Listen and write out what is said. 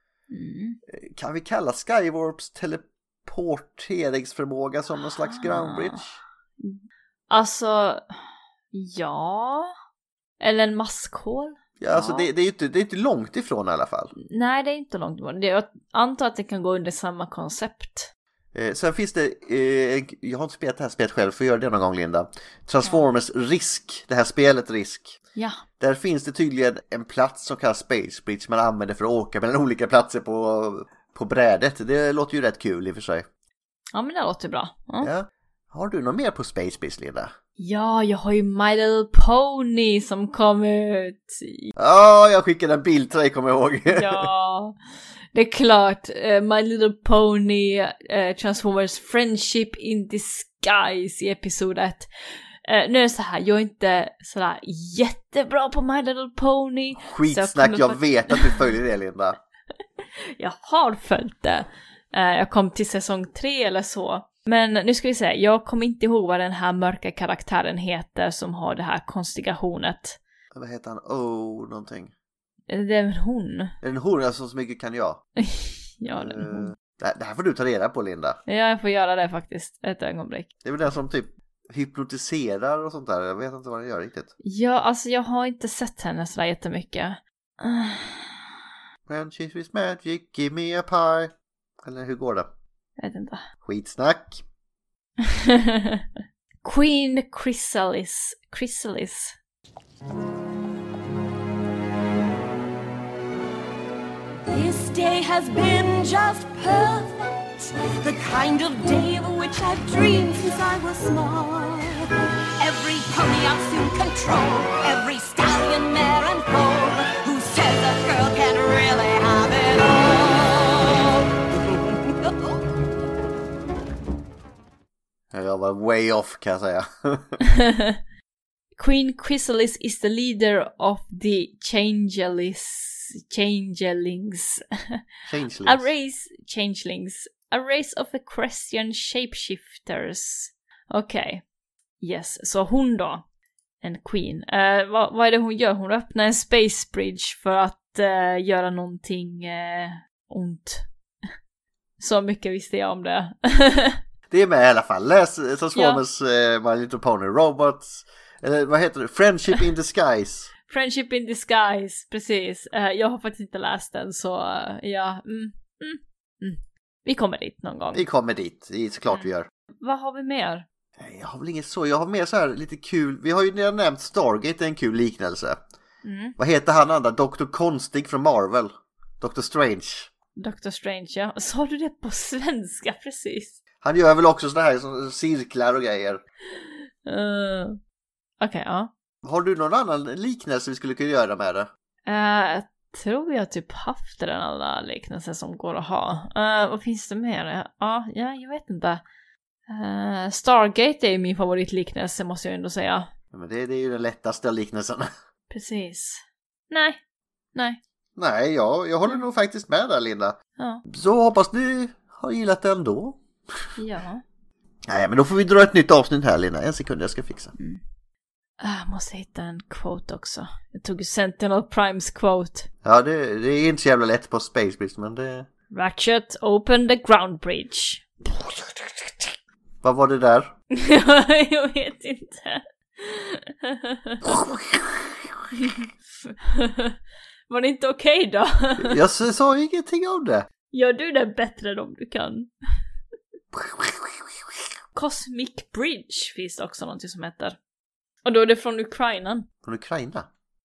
Mm. Eh, Kan vi kalla Skywarps teleporteringsförmåga som någon slags groundbridge? Alltså, ja. Eller en maskhål? Ja, alltså det, det, är ju inte, det är inte långt ifrån i alla fall. Nej, det är inte långt bort. Det- Jag antar att det kan gå under samma koncept. Eh, sen finns det, eh, en- jag har inte spelat det här spelet själv, får göra det någon gång Linda. Transformers Risk, det här spelet Risk. Ja. Där finns det tydligen en plats som kallas Space Bridge man använder för att åka mellan olika platser på, på brädet. Det låter ju rätt kul i och för sig. Mm. Ja men det låter bra. Ja. Ja. Har du något mer på Space Beast, Linda? ja, jag har ju My Little Pony som kom ut. Ja, jag skickade en bild till dig kommer jag ihåg. Ja, det är klart. Eh, My Little Pony, eh, Transformers Friendship in Disguise i episod 1. Eh, nu är det så här, jag är inte sådär jättebra på My Little Pony. så jag Skitsnack, kommer jag fort- vet att du följer det Linda. jag har följt det. Eh, Jag kom till säsong tre eller så. Men nu ska vi se, jag kommer inte ihåg vad den här mörka karaktären heter som har det här konstiga hornet. Vad heter han? Oh, någonting. Eh, Det är väl hon? Är det en hora som så mycket kan jag? Ja, det är väl hon. Eh, Det här- det här får du ta reda på Linda. ja, jag får göra det faktiskt. Ett ögonblick. Det är väl den som typ hypnotiserar och sånt där. Jag vet inte vad den gör riktigt. Ja, alltså jag har inte sett henne sådär jättemycket. Ah, When she's with magic, give me a pie. Eller hur går det? Jag vet inte. Skitsnack. Queen Chrysalis. Chrysalis. This day has been just perfect, the kind of day of which I've dreamed since I was small. Every pony I'll soon control, every stallion, mare, and foal. Who says a girl can really have it all? Jag var way off kan jag säga. Queen Chrysalis is the leader of the Changelis, Changelings. a Changelings. race, Changelings. A race of equestrian shapeshifters. Okej. Yes, så hon då. En queen. Eh, vad, vad är det hon gör? Hon öppnar en space bridge för att eh, göra någonting eh, ont. Så mycket visste jag om det. Det är med i alla fall. Läs eh, Transformers, eh, My Little Pony Robots. Eller vad heter det? Friendship in disguise. Friendship in disguise, precis. Eh, jag har faktiskt inte läst den så eh, ja, mm, mm, mm. Vi kommer dit någon gång. Vi kommer dit. Det är såklart Mm. vi gör. Vad har vi mer? Nej, Jag har väl inget så, jag har mer så här lite kul, vi har ju redan nämnt Stargate, det är en kul liknelse. Mm. Vad heter han andra, Dr. Konstig från Marvel? Dr. Strange. Dr. Strange, ja. Sa du det på svenska precis? Han gör väl också sådana här som cirklar och grejer. Eh, Okej, ja. Har du någon annan liknelse vi skulle kunna göra med det? Eh, jag tror jag typ haft den alla liknelser som går att ha. Eh, vad finns det mer? Ja, ja jag vet inte. Eh, Stargate är ju min favoritliknelse måste jag ändå säga. Ja, Men det, det är ju den lättaste liknelsen. Precis. Nej. Nej. Nej, jag, jag håller nog faktiskt med där Linda. Ja. Så hoppas ni har gillat det ändå. Ja. Nej, men då får vi dra ett nytt avsnitt här Linda, en sekund jag ska fixa. Ah, Jag måste hitta en quote också. Jag tog ju Sentinel Primes quote. Ja, det, det är inte så jävla lätt på Space Beast, men det... Ratchet, open the ground bridge. Vad var det där? jag vet inte. Var det inte okej då? Jag s- sa ju ingenting om det. Gör du det bättre än om du kan? Cosmic Bridge finns det också någonting som heter. Och då är det från Ukraina. Från Ukraina?